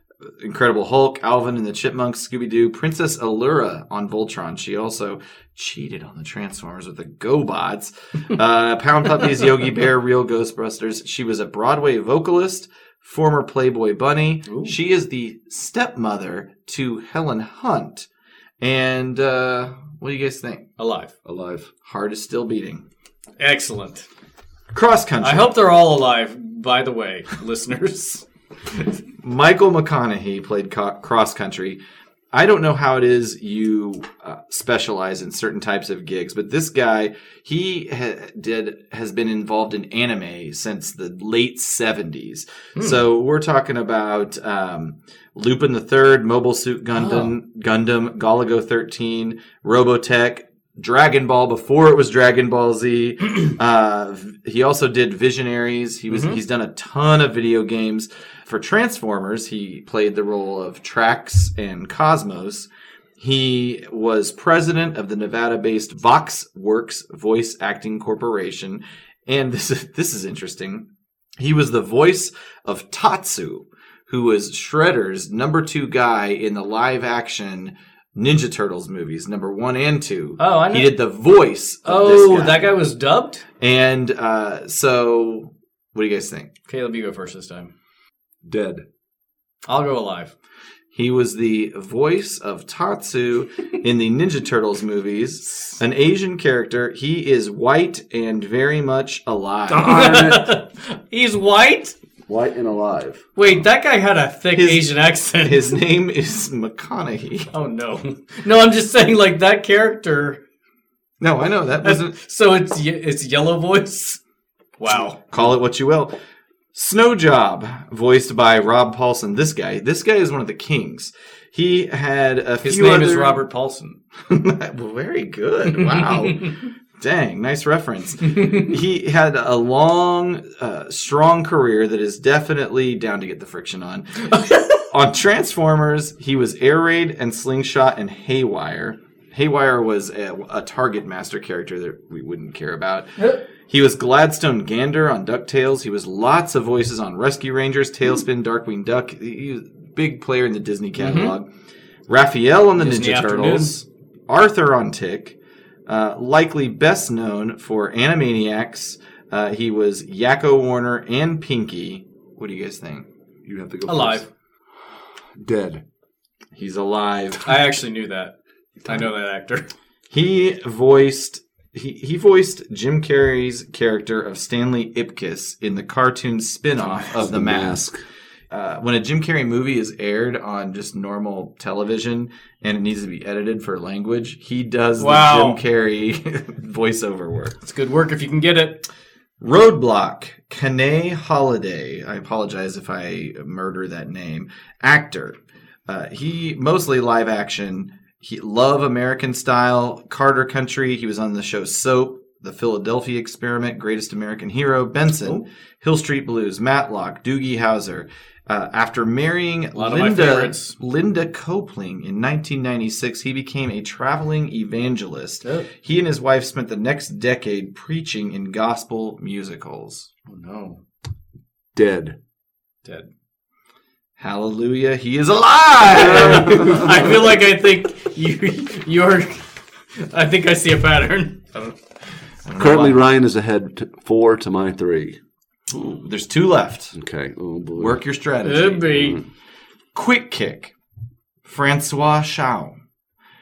Incredible Hulk, Alvin and the Chipmunks, Scooby Doo, Princess Allura on Voltron. She also cheated on the Transformers with the GoBots, uh, Pound Puppies, Yogi Bear, Real Ghostbusters. She was a Broadway vocalist, former Playboy Bunny. She is the stepmother to Helen Hunt. And uh, what do you guys think? Alive. Alive. Heart is still beating. Excellent. Cross country. I hope they're all alive, by the way, listeners. Michael McConaughey played co- cross country. I don't know how it is you uh, specialize in certain types of gigs, but this guy he ha- did has been involved in anime since the late seventies. So we're talking about um, Lupin the Third, Mobile Suit Gundam, Gundam, Galago Thirteen, Robotech. Dragon Ball before it was Dragon Ball Z. Uh, v- he also did Visionaries. He was he's done a ton of video games. For Transformers, he played the role of Trax and Cosmos. He was president of the Nevada-based Vox Works Voice Acting Corporation, and this is, this is interesting. He was the voice of Tatsu, who was Shredder's number two guy in the live-action Ninja Turtles movies, number one and two. Oh, I know. He did the voice. Of oh, this that guy was dubbed? And uh, so, what do you guys think? Caleb, you go first this time. Dead. I'll go alive. He was the voice of Tatsu in the Ninja Turtles movies, an Asian character. He is white and very much Ah. alive. He's white? White and alive. Wait, that guy had a thick His- Asian accent. His name is McConaughey. oh, no. No, I'm just saying, like, that character. No, I know that wasn't. So it's ye- it's yellow voice? Wow. Call it what you will. Snow Job, voiced by Rob Paulson. This guy, this guy is one of the kings. He had a His few name is other- Robert Paulson. well, very good. Wow. Dang, nice reference. he had a long, uh, strong career that is definitely down to get the friction on. on Transformers, he was Air Raid and Slingshot and Haywire. Haywire was a, a Target Master character that we wouldn't care about. He was Gladstone Gander on DuckTales. He was lots of voices on Rescue Rangers, Tailspin, Darkwing Duck. He he was a big player in the Disney catalog. Raphael on the Disney Ninja Afternoon. Turtles. Arthur on Tick, uh, likely best known for Animaniacs. Uh, he was Yakko Warner and Pinky. What do you guys think? You have to go Alive. first. Dead. He's alive. I actually knew that. I know that actor. He voiced he, he voiced Jim Carrey's character of Stanley Ipkiss in the cartoon spin-off of The Mask. Uh, when a Jim Carrey movie is aired on just normal television and it needs to be edited for language, he does Wow. the Jim Carrey voiceover work. It's good work if you can get it. Roadblock, Kane Holiday. I apologize if I murder that name. Actor. Uh, he mostly live action. He love American style, Carter Country. He was on the show Soap, The Philadelphia Experiment, Greatest American Hero, Benson, Hill Street Blues, Matlock, Doogie Howser. Uh, after marrying lot of my Linda, favorites. Linda Copling in 1996, he became a traveling evangelist. Oh. He and his wife spent the next decade preaching in gospel musicals. Oh, no. Dead. Dead. Hallelujah, he is alive! I feel like I think you, you're. I think I see a pattern. Currently, Ryan is ahead t- four to my three. There's two left. Okay. Oh boy. Work your strategy. Could be. Quick kick. Francois Shaw.